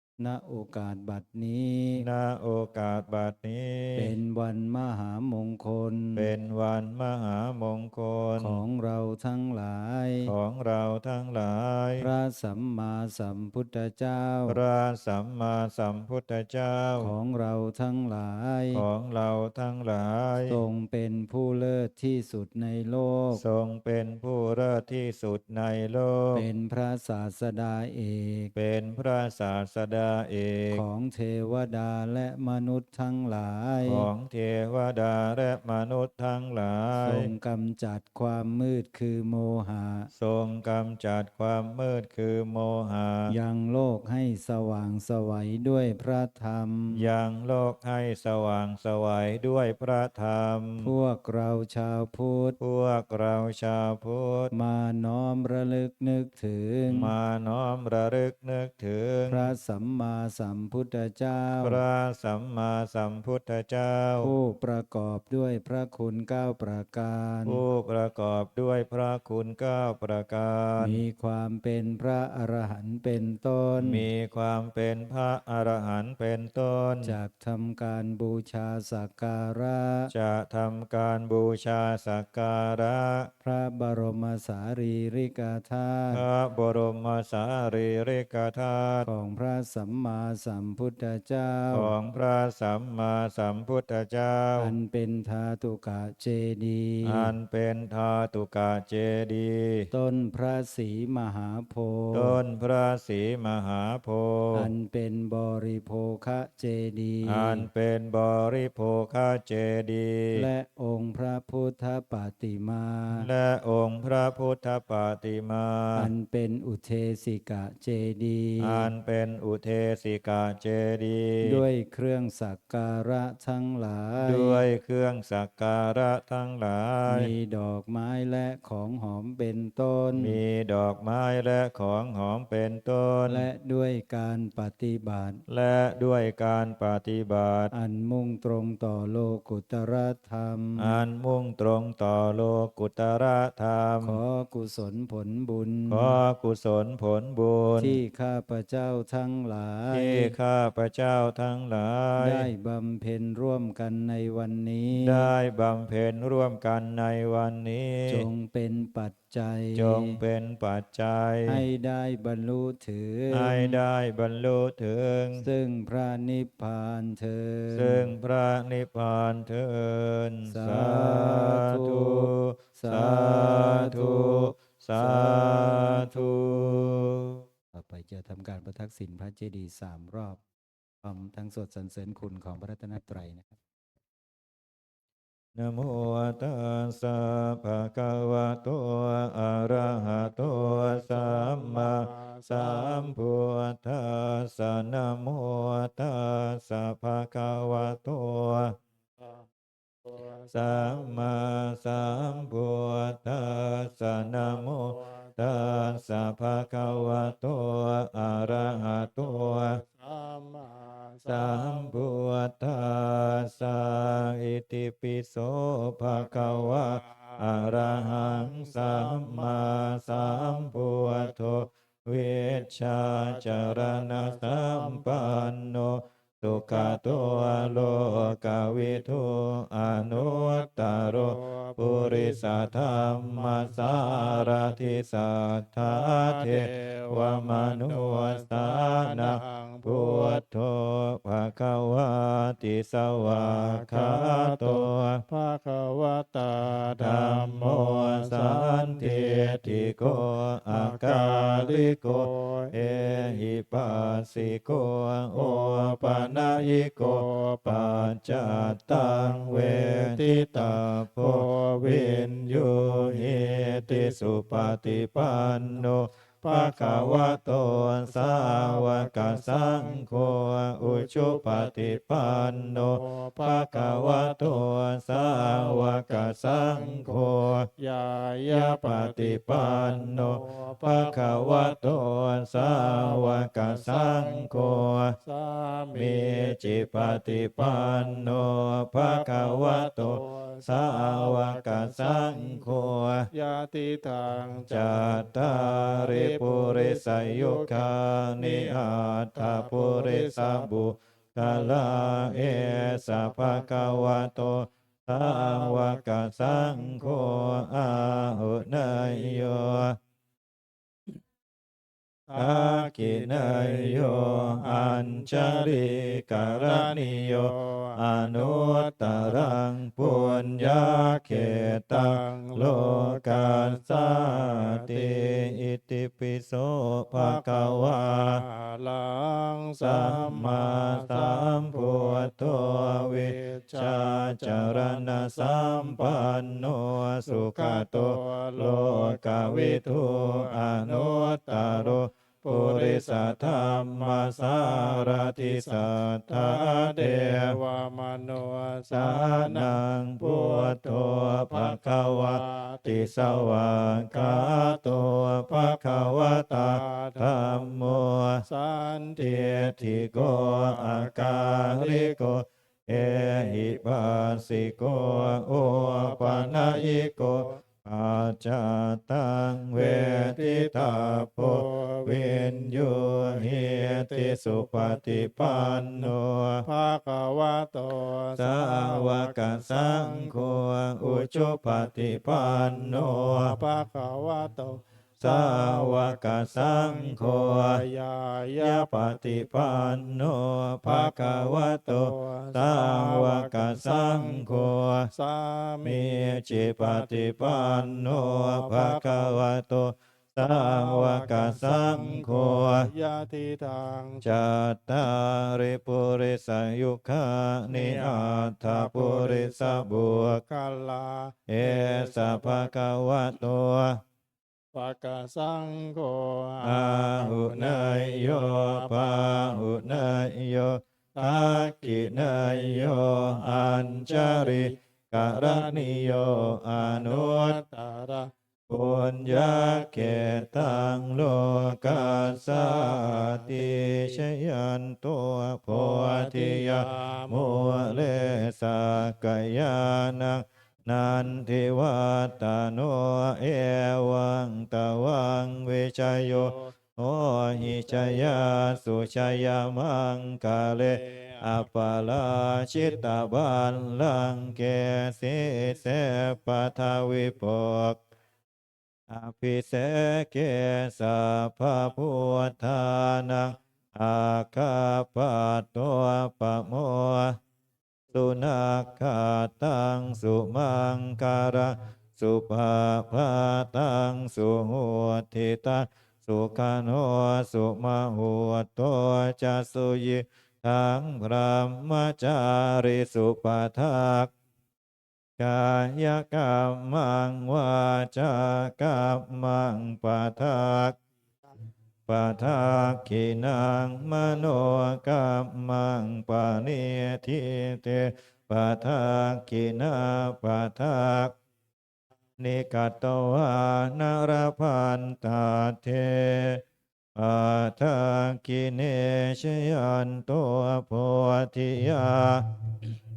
โอกาสบัดนี้ ณโอกาสบัดนี้ เป็นวันมหามงคล เป็นวันมหามงคล ของเราทั้งหลาย ของเราทั้งหลาย พระสัมมาสัมพุทธเจ้า พระสัมมาสัมพุทธเจ้า ของเราทั้งหลาย ของเราทั้งหลาย ทรงเป็นผู้เลิศที่สุดในโลก ทรงเป็นผู้เลิศที่สุดในโลก เป็นพระศาสดาเอก เป็นพระศาสดาเอกของเทวดาและมนุษย์ทั้งหลาย ของเทวดาและมนุษย์ทั้งหลาย ทรงกำจัดความมืดคือโมหะ ทรงกำจัดความมืดคือโมหะ ยังโลกให้สว่างไสวัยด้วยพระธรรม ยังโลกให้สว่างไสวัยด้วยพระธรรม พวกเราชาวพุทธ พวกเราชาวพุทธ มาน้อมระลึกนึกถึง มาน้อมระลึกนึกถึง พระสัมมาสัมพุทธเจ้า พระสัมมาสัมพุทธเจ้า ผู้ประกอบด้วยพระคุณเก้าประการ ผู้ประกอบด้วยพระคุณเก้าประการ มีความเป็นพระอรหันต์เป็นต้น มีความเป็นพระอรหันต์เป็นต้นจากทำการบูชาสักการะ จะทำการบูชาสักการะ พระบรมสารีริกธาพตุระบรมสารีริกธาตุของพระสัมมาสัมพุทธเจ้า ของพระสัมมาสัมพุทธเจ้า อันเป็นธาตุกะเจดีย์อันเป็นธาตุกาเจดีย์ต้นพระศรีมหาโพธิ์ต้นพระศรีมหาโพธิ์อันเป็นบริโภคะเจดีย์อันเป็นบริโภคาเจดีย์และองค์พระพุทธปฏิมา และองค์พระพุทธปาติมา อันเป็นอุเทสิกะเจดีย์อันเป็นอุเทสิกาเจดีย์ด้วยเครื่องสักการะทั้งหลาย ด้วยเครื่องสักการะทั้งหลาย มีดอกไม้และของหอมเป็นต้น มีดอกไม้และของหอมเป็นต้น และด้วยการปฏิบัติ และด้วยการปฏิบัติ อันมุ่งตรงต่อโลกุตรธรรม อันมุ่งตรงต่อโลกุตรธรรม ขอกุศลผลบุญ ขอกุศลผลบุญ ที่ข้าพเจ้าทั้งหลายที่ข้าพระเจ้าทั้งหลาย ได้บำเพ็ญร่วมกันในวันนี้ ได้บำเพ็ญร่วมกันในวันนี้ จงเป็นปัจจัย จงเป็นปัจจัย ให้ได้บรรลุถึง ให้ได้บรรลุถึง ซึ่งพระนิพพานเธอญซึ่งพระนิพพานเถินสาธุ สาธุ สาธุ ต่อไปจะทำการประทักษิณพระเจดีย์สามรอบพร้อมทั้งสวดสรรเสริญคุณของพระรัตนตรัยนะครับนโมตัสสะภะคะวะโต อะระหะโต สัมมาสัมพุทธัสสะนโมตัสสะภะคะวะโต สัมมาสัมพุทธัสสะนโม ตัสสะภะคะวะโตอะระหะโตสัมมาสัสัมพุทธัสสะอิติปิโสภะคะวะอะระหังสัมมาสัมพุทโธเวชชาจารณะสัมปันโน สุขโตโลกวิทูอนุตตรโรปุริสธรรมสารทิสัทธาเทวมนุสานังพุทโธภะคะวะติสวากขาโตภาควตาธัมโมสันติติโกอากาลิโก เอหิปัสสิโกโอปะนายิโกปัจจัตตังเวทิตาโพวินยูหิติสุปฏิปันโน ภะคะวะโตสาวกสังโฆอุชุปฏิปันโนภะคะวะโตสาวกสังโฆยายยะปฏิปันโนภะคะวะโตสาวกสังโฆสามีจิปฏิปันโนภะคะวะโตสาวกสังโฆยาติทางจัตตาริปุริสยุคานิอัตถปุริสบุคลาเอสะภะคะวะโตสาวกสังโฆอาหุนายโย อากินโยอัญชลิกรณิโยอนุตตรังปุญญาเขตังโลกาสติอิติปิโสภะคะวะลังสัมมาสัมพุทโววิชาจารณะสัมปันโนสุขโตโลกาวิทูอนุตตรู ปุริสธรรมสารติสัทธาเดวมโนสานังพุทโธภะคะวะติสวากขาโตภะคะวะตาธัมโมสันเทธิโกอาการิโกเอหิปัสสิโกโอปะนะยิโก อาจาตังเวทิตาโพวินยูหิติสุปฏิปันโนภาควะโตสาวกสังโฆอุชุปฏิปันโนภาควะโต สาวกสังโฆยายยะปฏิปันโนภะคะวะโตสาวกสังโฆสามีจิปฏิปันโนภะคะวะโตสาวกสังโฆยาติทางจัตตาริปุริสยุคานิอาทาปุริสบุคกาลาเอสภะคะวะโต ปะกะสังโฆอาหุนายโยปาหุนายโยอากินายโยอัญจาริกรณิโยอนุตตระปุญญาเกตังโลกัสสาติชยันตัวโพธิยามุเลสกยานัง นันทิวัตโนเอวังตวังเวชโยโอหิชยาสุชยามังกาเลอัปปาลาชิตตาบันลังเกสิเสปทาวิปกอภิเสเกสัพพุทธานังอาคาปตัวปโม สุนัขขาตังสุมังการะสุภาพาตังสุหัวทิตาสุขาโนสุมาหัวตัวจะสุยิทังพระมจาริสุปทักกายกรรมังวาจากรรมังปทัก ปะทักขินังมโนกรรมังปะเนทิเตปะทักขินาปะทักนิกัตตวานารพันตาเทปัทากิเนชยันโตโพธิยา